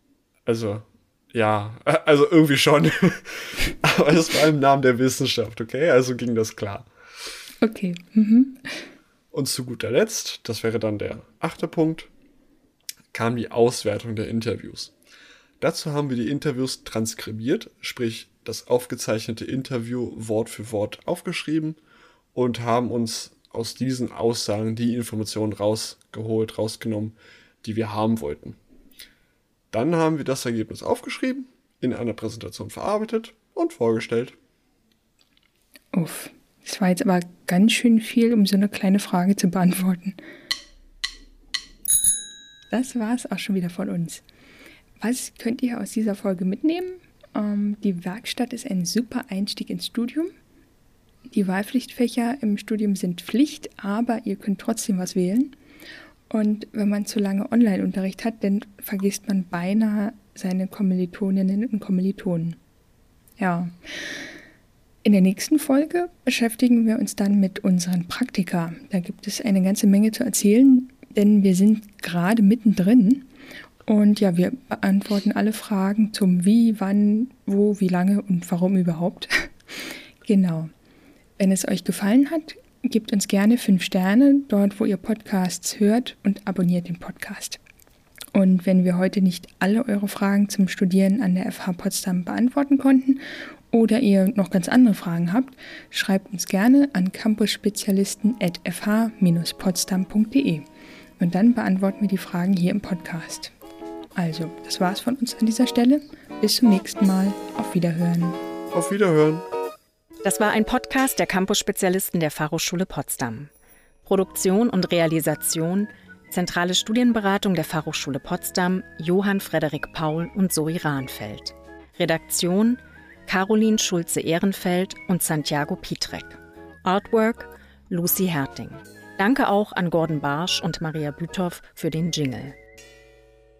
Also, ja, also irgendwie schon. Aber es war im Namen der Wissenschaft, okay? Also ging das klar. Okay. Mhm. Und zu guter Letzt, das wäre dann der achte Punkt, kam die Auswertung der Interviews. Dazu haben wir die Interviews transkribiert, sprich das aufgezeichnete Interview Wort für Wort aufgeschrieben und haben uns aus diesen Aussagen die Informationen rausgeholt, rausgenommen, die wir haben wollten. Dann haben wir das Ergebnis aufgeschrieben, in einer Präsentation verarbeitet und vorgestellt. Uff, das war jetzt aber ganz schön viel, um so eine kleine Frage zu beantworten. Das war es auch schon wieder von uns. Was könnt ihr aus dieser Folge mitnehmen? Ähm, die Werkstatt ist ein super Einstieg ins Studium. Die Wahlpflichtfächer im Studium sind Pflicht, aber ihr könnt trotzdem was wählen. Und wenn man zu lange Online-Unterricht hat, dann vergisst man beinahe seine Kommilitoninnen und Kommilitonen. Ja. In der nächsten Folge beschäftigen wir uns dann mit unseren Praktika. Da gibt es eine ganze Menge zu erzählen, denn wir sind gerade mittendrin. Und ja, wir beantworten alle Fragen zum Wie, wann, wo, wie lange und warum überhaupt. genau. Wenn es euch gefallen hat, gebt uns gerne fünf Sterne dort, wo ihr Podcasts hört und abonniert den Podcast. Und wenn wir heute nicht alle eure Fragen zum Studieren an der FH Potsdam beantworten konnten oder ihr noch ganz andere Fragen habt, schreibt uns gerne an campusspezialisten.fh-potsdam.de. Und dann beantworten wir die Fragen hier im Podcast. Also, das war's von uns an dieser Stelle. Bis zum nächsten Mal. Auf Wiederhören. Auf Wiederhören. Das war ein Podcast der Campus-Spezialisten der Fachhochschule Potsdam. Produktion und Realisation Zentrale Studienberatung der Fachhochschule Potsdam, Johann Frederik Paul und Zoe Rahnfeld. Redaktion Caroline Schulze-Ehrenfeld und Santiago Pietrek. Artwork Lucy Herting. Danke auch an Gordon Barsch und Maria Büthoff für den Jingle.